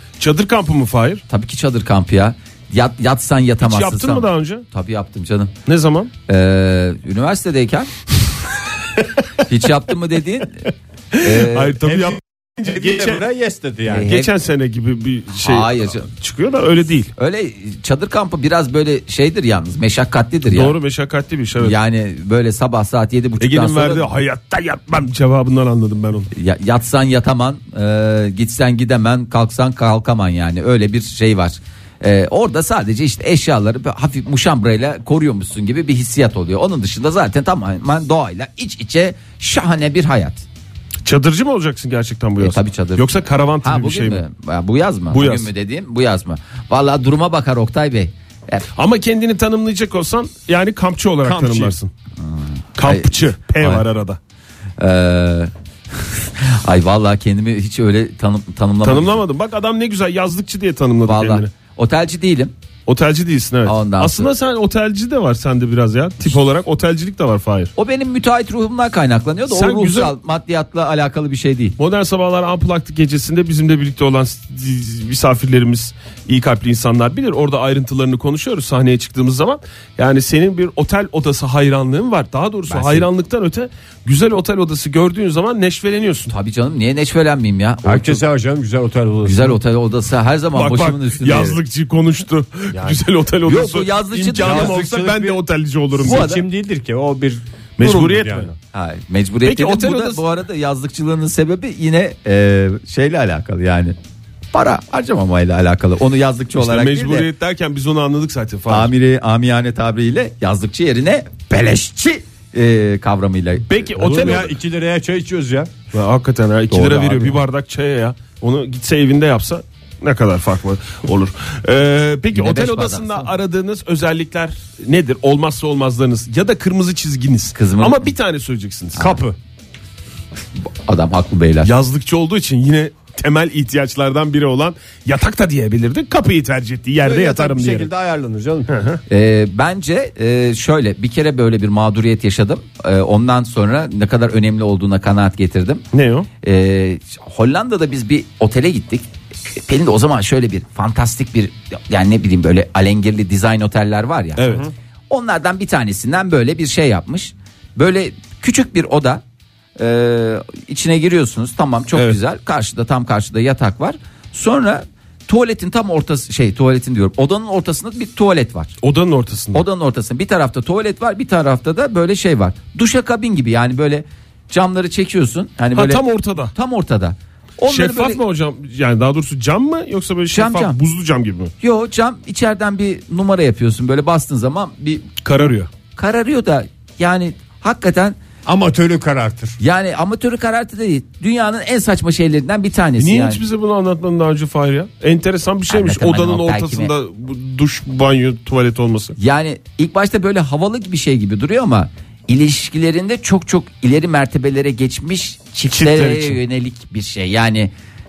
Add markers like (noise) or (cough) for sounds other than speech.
Çadır kampı mı Fahir? tabii ki çadır kampı ya Yat, yatsan yatamazsın. Hiç yaptın sen. mı daha önce? Tabii yaptım canım. Ne zaman? Ee, (laughs) üniversitedeyken hiç yaptın mı dediğin e, Hayır tabii Hep- yap. Geçen, Geçen, yes dedi yani. Hep- geçen sene gibi bir şey Hayır canım. çıkıyor da öyle değil. öyle çadır kampı biraz böyle şeydir yalnız meşakkatlidir ya. Doğru meşakkatli bir iş evet. Yani böyle sabah saat yedi buçuktan Ege'nin verdiği sonra hayatta yapmam cevabından anladım ben onu. ya- yatsan yataman, e, gitsen gidemen, kalksan kalkaman yani öyle bir şey var. E, orada sadece işte eşyaları bir hafif muşambrayla koruyormuşsun gibi bir hissiyat oluyor. Onun dışında zaten tamamen doğayla iç içe şahane bir hayat. Çadırcı mı olacaksın gerçekten bu yaz? tabii çadır. Yoksa karavan tipi Ha bir bugün şey mi? mü? Ha, Bu yaz mı? Bu bugün yaz. mü dediğim bu yaz mı? Vallahi duruma bakar Oktay Bey. E, Ama kendini tanımlayacak olsan yani kampçı olarak Kampçı. tanımlarsın. Kampçı. P Hmm. Ay. var arada. e, (laughs) ay vallahi kendimi hiç öyle tanım, tanımlamadım. Tanımlamadım. Bak adam ne güzel yazlıkçı diye tanımladı Vallahi kendini. otelci değilim. Otelci değilsin evet. Ondan Aslında sen otelci de var sende biraz ya. Tip olarak otelcilik de var Fahir. O benim müteahhit ruhumdan kaynaklanıyor da Sen o ruhsal güzel- maddiyatla alakalı bir şey değil. Modern Sabahlar Unplugged gecesinde bizimle birlikte olan s- misafirlerimiz iyi kalpli insanlar bilir. Orada ayrıntılarını konuşuyoruz sahneye çıktığımız zaman. Yani senin bir otel odası hayranlığın var. Daha doğrusu Ben hayranlıktan öte güzel otel odası gördüğün zaman neşveleniyorsun. Tabii canım niye neşvelenmeyeyim ya? O çok Herkese hocam güzel otel odası. güzel otel odası her zaman Bak bak başımın üstünde. yazlıkçı konuştu. Güzel otel odası. o yazlıkçı İmkanım değil. olsa Yazlıkçılık ben de bir- otelci olurum. Bu diye. Seçim değildir ki o bir Mecburiyet durumdur mi? Ha, mecburiyet Peki dedim. otel bu, da- odası- bu arada yazlıkçılığının sebebi yine e, şeyle alakalı yani. Para harcamamayla alakalı. Onu yazlıkçı İşte olarak değil de mecburiyet derken biz onu anladık zaten. Fahir. amiri amiyane tabiriyle yazlıkçı yerine beleşçi e, kavramıyla. Peki Otel otel ya 2 liraya çay içiyoruz ya. Ya hakikaten ha 2 Doğru lira veriyor abi. bir bardak çaya ya. Onu gitse evinde yapsa ne kadar fark var olur. Ee, peki Yine beş otel bardak odasında sana. aradığınız özellikler nedir? Olmazsa olmazlarınız ya da kırmızı çizginiz. Kızımın- Ama bir tane söyleyeceksiniz. Kapı. Adam haklı beyler. Yazlıkçı olduğu için yine temel ihtiyaçlardan biri olan yatak da diyebilirdik. Kapıyı tercih ettiği yerde Böyle yatak yatarım bir diye. şekilde ayarlanır canım. Ee, bence e, şöyle bir kere böyle bir mağduriyet yaşadım. Ee, ondan sonra ne kadar önemli olduğuna kanaat getirdim. Ne o? Ee, Hollanda'da biz bir otele gittik. Pelin de o zaman şöyle bir fantastik bir yani ne bileyim böyle alengirli dizayn oteller var ya. Evet. Onlardan bir tanesinden böyle bir şey yapmış. Böyle küçük bir oda ee, içine giriyorsunuz tamam çok Evet. güzel karşıda tam karşıda yatak var. Sonra tuvaletin tam ortası şey tuvaletin diyorum odanın ortasında bir tuvalet var. Odanın ortasında. Odanın ortasında bir tarafta tuvalet var bir tarafta da böyle şey var. Duşa kabin gibi yani böyle camları çekiyorsun. Hani ha, böyle tam ortada. tam ortada. Onları Şeffaf böyle- mı hocam? Yani daha doğrusu cam mı yoksa böyle Cam, şeffaf cam. buzlu cam gibi mi? Yo cam içeriden bir numara yapıyorsun böyle bastığın zaman bir Kararıyor. kararıyor da yani hakikaten Amatörü karartır. yani amatörü karartı değil. Dünyanın en saçma şeylerinden bir tanesi E Niye yani. hiç bize bunu anlatmadın daha önce Fahir ya? Enteresan bir şeymiş Anlatamadım odanın o belki ortasında bu duş, banyo, tuvalet olması. Yani ilk başta böyle havalı bir şey gibi duruyor ama ilişkilerinde çok çok ileri mertebelere geçmiş Çiftler çiftlere için. yönelik bir şey. Yani